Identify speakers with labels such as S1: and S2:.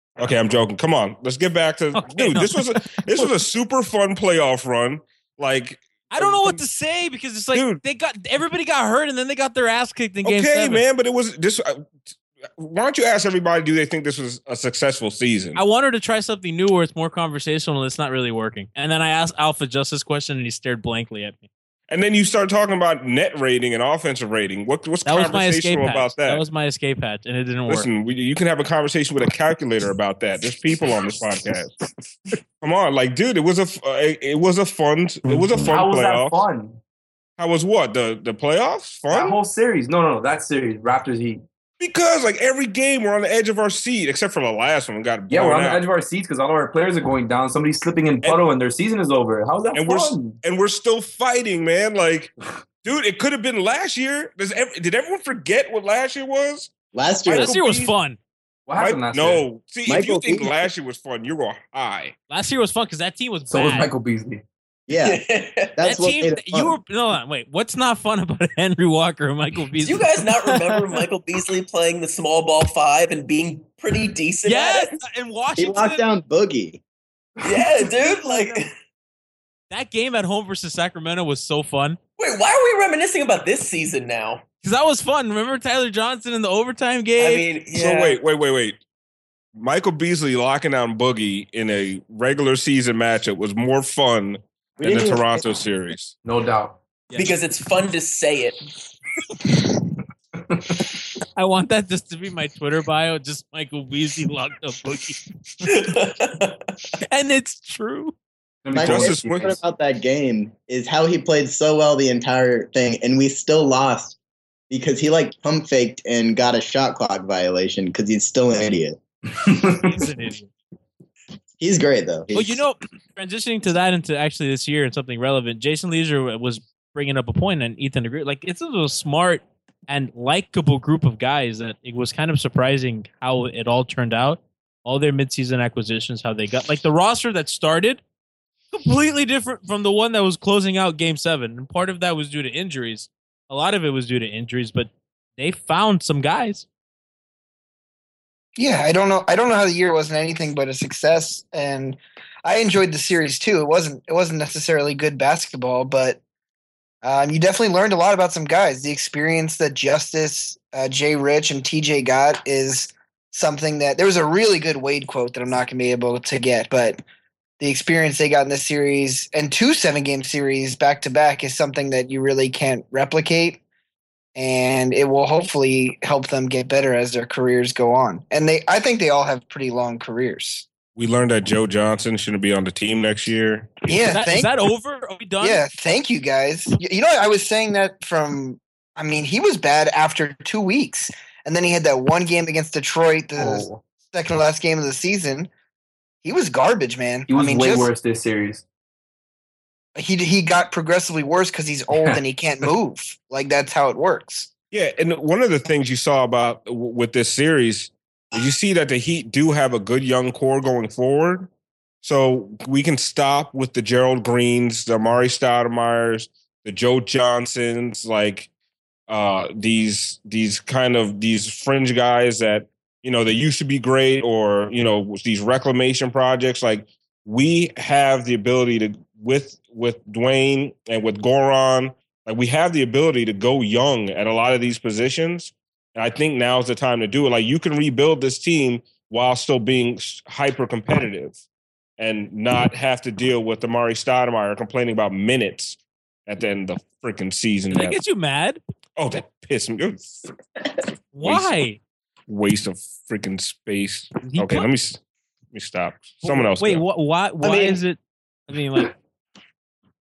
S1: Okay, I'm joking. Come on, let's get back to
S2: Okay,
S1: dude.
S2: no.
S1: This was a, this was a super fun playoff run. Like,
S2: I don't know what to say because it's like
S1: Dude.
S2: they got everybody got hurt and then they got their ass kicked in game
S1: okay,
S2: seven.
S1: man, but it was this. Uh, why don't you ask everybody? Do they think this was a successful season?
S2: I want her to try something new where it's more conversational and it's not really working. And then I asked Alpha Justice question and he stared blankly at me.
S1: and then you start talking about net rating and offensive rating. What what's
S2: That was my escape
S1: conversational
S2: hatch.
S1: about that?
S2: was my escape hatch and it didn't work.
S1: Listen, we, you can have a conversation with a calculator about that. There's people on this podcast. Come on, like, dude, it was a f- uh, it, it was a fun it was a
S3: Mm-hmm.
S1: fun
S4: How was
S1: playoff.
S4: that fun?
S1: How was what the the playoffs fun?
S4: That whole series? No, no, no, that series, Raptors Heat.
S1: Because like every game, we're on the edge of our seat, except for the last one, we got
S4: Yeah,
S1: blown
S4: we're on the
S1: out.
S4: edge of our seats because all of our players are going down. Somebody's slipping in puddle and, their season is over. How's that
S1: and we're s-
S4: fun?
S1: and we're still fighting, man. Like, dude, it could have been last year. Does ev- did everyone forget what last year was?
S3: Last year,
S2: last year was fun.
S4: What happened
S1: Mike-
S4: last
S1: no,
S4: year?
S1: see, if
S3: Michael
S1: you think
S3: Beasley-
S1: last year was fun, you were high.
S2: Last year was fun because that team was
S4: So was
S2: bad.
S4: Michael Beasley.
S3: yeah, that's
S2: that
S3: what
S2: team,
S3: made it
S2: you
S3: fun.
S2: were no no, wait. What's not fun about Henry Walker and Michael
S5: Do
S2: Beasley?
S5: you guys not remember Michael Beasley playing the small ball five and being pretty decent
S2: yes,
S5: at
S2: uh,
S5: it?
S2: in
S3: He
S2: Washington,
S3: locked down Boogie.
S5: Yeah, dude. Like,
S2: that game at home versus Sacramento was so fun
S5: wait, why are we reminiscing about this season now?
S2: because that was fun. Remember Tyler Johnson in the overtime game?
S5: I mean, yeah.
S1: So wait, wait, wait, wait. Michael Beasley locking down Boogie in a regular season matchup was more fun
S3: We
S1: than the
S3: didn't even-
S1: Toronto series.
S4: No doubt.
S5: because it's fun to say it.
S2: I want that just to be my Twitter bio. Just Michael Beasley locked up Boogie, and it's true.
S4: It's
S3: My
S4: gonna be
S1: Michael-
S4: cool.
S1: Justice
S3: favorite
S1: Winslow.
S3: part about that game is how he played so well the entire thing, and we still lost because he like pump faked and got a shot clock violation because he's still an idiot.
S2: He's an idiot.
S3: He's great though.
S2: Well,
S3: He's-
S2: you know, transitioning to that into actually this year and something relevant, Jason Leisure was bringing up a point, and Ethan agreed. Like, it's a smart and likable group of guys that it was kind of surprising how it all turned out. All their midseason acquisitions, how they got like the roster that started completely different from the one that was closing out game seven. And part of that was due to injuries. A lot of it was due to injuries, but they found some guys.
S6: Yeah, I don't know. I don't know how the year wasn't anything but a success, and I enjoyed the series too. It wasn't. It wasn't necessarily good basketball, but um, you definitely learned a lot about some guys. The experience that Justice, uh, Jay Rich, and TJ got is something that there was a really good Wade quote that I'm not going to be able to get, but the experience they got in this series and two seven game series back to back is something that you really can't replicate and it
S2: Mm-hmm.
S6: will hopefully help them get better as their careers go on. And they, I think they all have pretty long careers.
S1: We learned that Joe Johnson shouldn't be on the team next year.
S6: Yeah,
S2: Is that-
S6: thank-
S2: is that over? Are we done?
S6: Yeah, thank you guys. Y- You know, I was saying that from. I mean, he was bad after two weeks, and then he had that one game against Detroit, the
S2: Oh.
S6: second to last game of the season. He was garbage, man.
S4: He was
S6: I mean,
S4: way
S6: just-
S4: worse this series.
S6: He he got progressively worse because he's old and he can't move. Like that's how it works.
S1: Yeah, and one of the things you saw about w- with this series is you see that the Heat do have a good young core going forward. So we can stop with the Gerald Greens, the Amari Stoudemires, the Joe Johnsons, like uh, these these kind of these fringe guys that you know they used to be great, or you know these reclamation projects. Like we have the ability to with with Dwayne and with Goron, like we have the ability to go young at a lot of these positions. And I think now's the time to do it. Like you can rebuild this team while still being hyper competitive and not have to deal with Amari Stoudemire complaining about minutes at the end of the freaking season.
S2: Did that get you mad?
S1: Oh, that pissed me.
S2: Why?
S1: Waste of freaking space.
S2: He
S1: okay,
S2: put-
S1: let me s- let me stop. Someone else.
S2: Wait,
S1: go.
S2: wh- why? Why
S1: mean-
S2: is it? I mean, like,